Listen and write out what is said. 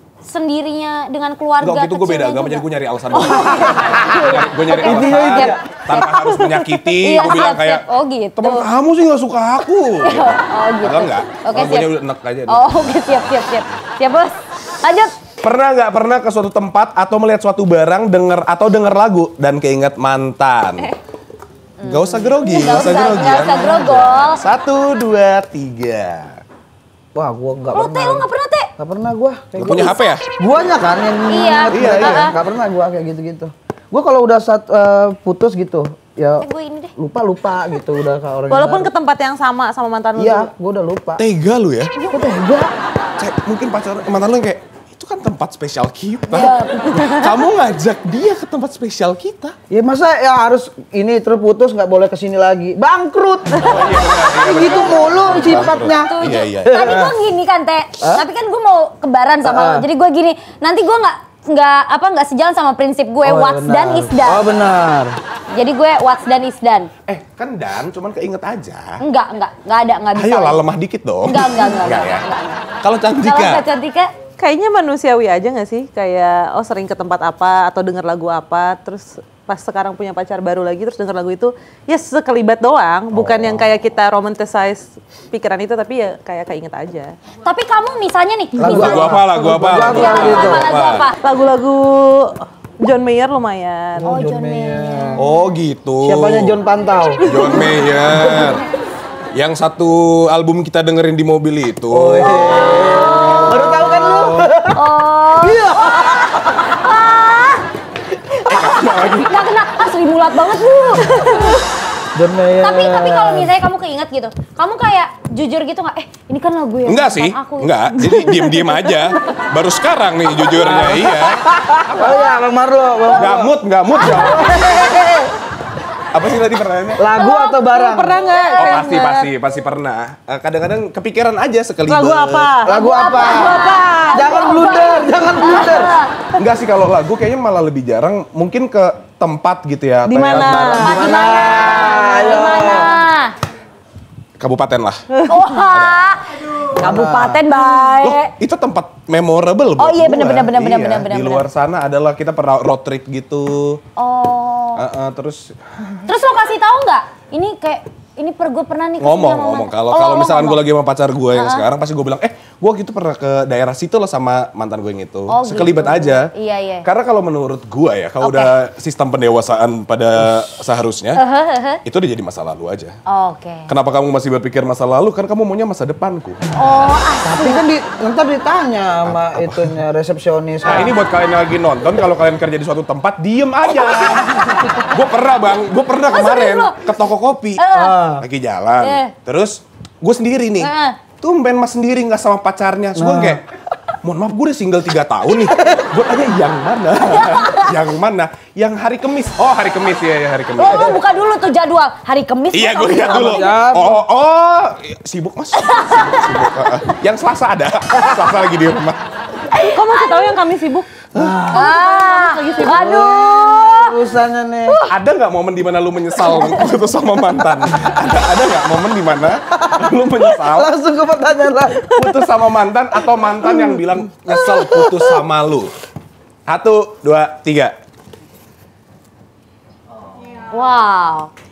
sendirinya dengan keluarga. Enggak, waktu itu gue beda agama, jadi gue nyari alasan. gue nyari alasan siap. tanpa harus menyakiti. Iya, gue bilang kayak. Oh, gitu. teman kamu sih nggak suka aku. gitu. Oh gitu. Enggak, enggak. Oke Kalau siap. udah aja. Oh oke siap siap siap. Siap bos. Lanjut. Pernah nggak pernah ke suatu tempat atau melihat suatu barang, denger atau denger lagu dan keinget mantan? Gak usah grogi, Nggak gak usah grogi. nggak usah grogol. Satu, dua, tiga. Wah gua nggak Lo pernah. teh lo nggak pernah teh? Nggak pernah gua. Kayak Gak punya HP ya? Guanya kan yang Iya. ngerti Iya, iya. Nggak pernah gua kayak gitu-gitu. Gua kalau udah saat eh, putus gitu, ya Eh gue ini deh. lupa lupa gitu udah ke orang Walaupun ke tempat yang sama sama mantan lu. Iya, gua udah lupa. Tega lu ya? Kok tega? Cek, mungkin pacar mantan lu yang kayak, itu kan tempat spesial kita. Iya. Kamu ngajak dia ke tempat spesial kita. Ya masa ya harus ini terus putus nggak boleh ke sini lagi. Bangkrut. iya, gitu mulu sifatnya. Iya, iya. Tadi gue gini kan teh. Tapi kan gue mau kebaran sama Ah. lo. Jadi gue gini. Nanti gue nggak nggak apa nggak sejalan sama prinsip gue Oh, what's benar. done is done. Oh benar. Jadi gue what's done is done. Eh, kan Dan, cuman keinget aja. Enggak enggak enggak ada enggak bisa. Ayolah lemah dikit dong. Enggak enggak enggak. Enggak ya? enggak, enggak. Kalau Kalau Cantika, Kak Cantika Kayaknya manusiawi aja gak sih? Kayak oh sering ke tempat apa atau denger lagu apa, terus pas sekarang punya pacar baru lagi terus denger lagu itu, ya sekelibat doang, bukan yang kayak kita romanticize pikiran itu tapi ya kayak keinget aja. Tapi kamu misalnya nih, Lagu misalnya- lagu apa, lagu apa? Lagu apa lagu gitu. apa, lagu apa? Lagu-lagu John Mayer lumayan. Oh, John Mayer. Oh gitu. Siapanya John Pantau? John Mayer. Yang satu album kita dengerin di mobil itu. Oh, iya. Baru tahu kan lu? Oh. Iya. Nggak kena, Sri Mulat banget lu. Tapi tapi kalau misalnya kamu keinget gitu, kamu kayak jujur gitu nggak? Eh ini kan lagu yang Enggak sih, aku. enggak. Jadi diem-diem aja. Baru sekarang nih jujurnya, iya. Oh ya, Bang Marlo. Bang Marlo. mood, enggak mood. Apa sih tadi pertanyaannya? Lagu atau barang? Pernah nggak? Oh pasti pasti pasti pernah. Eh, Kadang-kadang kepikiran aja sekelibat. Lagu apa? Lagu apa? Lagu apa? Jangan blunder, jangan blunder. Enggak sih kalau lagu kayaknya malah lebih jarang. Mungkin ke tempat gitu ya. Di mana? di mana? Di mana? Kabupaten lah. Wah, kabupaten Loh, baik. itu tempat memorable Oh buat iya, bener, bener, bener, Iya, bener, bener, Di luar sana adalah kita pernah road trip gitu. Oh. Eh, eh, terus Terus lo kasih tahu nggak? Ini kayak ini per gue pernah nih ngomong ngomong. Kalau Oh, kalau misalkan gue lagi sama pacar gue yang sekarang pasti gue bilang eh gue gitu pernah ke daerah situ loh sama mantan gue yang itu Oh, sekelibat gitu. aja Iya, iya. karena kalau menurut gue ya kalau Oke. udah sistem pendewasaan pada seharusnya itu udah jadi masa lalu aja Oke. kenapa kamu masih berpikir masa lalu kan kamu maunya masa depanku Oh, ah, Tapi kan di, ntar ditanya sama itunya resepsionis. Nah ini buat kalian yang lagi nonton, kalau kalian kerja di suatu tempat, diem aja. gue pernah bang, gue pernah Oh, kemarin ke toko kopi, Ah. lagi jalan. Eh. Terus gue sendiri nih, Eh. Tumben mas sendiri nggak sama pacarnya. Terus gue kayak, mohon maaf gue udah single 3 tahun nih. gue tanya yang mana? yang mana? Yang hari Kemis. Oh hari Kemis ya, ya hari Kemis. lo, lo buka dulu tuh jadwal hari Kamis. Iya gue lihat dulu. Siap. Oh, oh, sibuk mas. Sibuk, sibuk. Uh, uh. Yang Selasa ada. Selasa lagi di rumah. Kok masih tahu yang kami sibuk? Ah, aduh. Urusannya nih. Ada nggak momen di mana lu menyesal putus sama mantan? Ada ada nggak momen di mana lu menyesal Langsung ke pertanyaan lain. putus sama mantan atau mantan yang bilang nyesel putus sama lu? Satu, dua, tiga. Wow.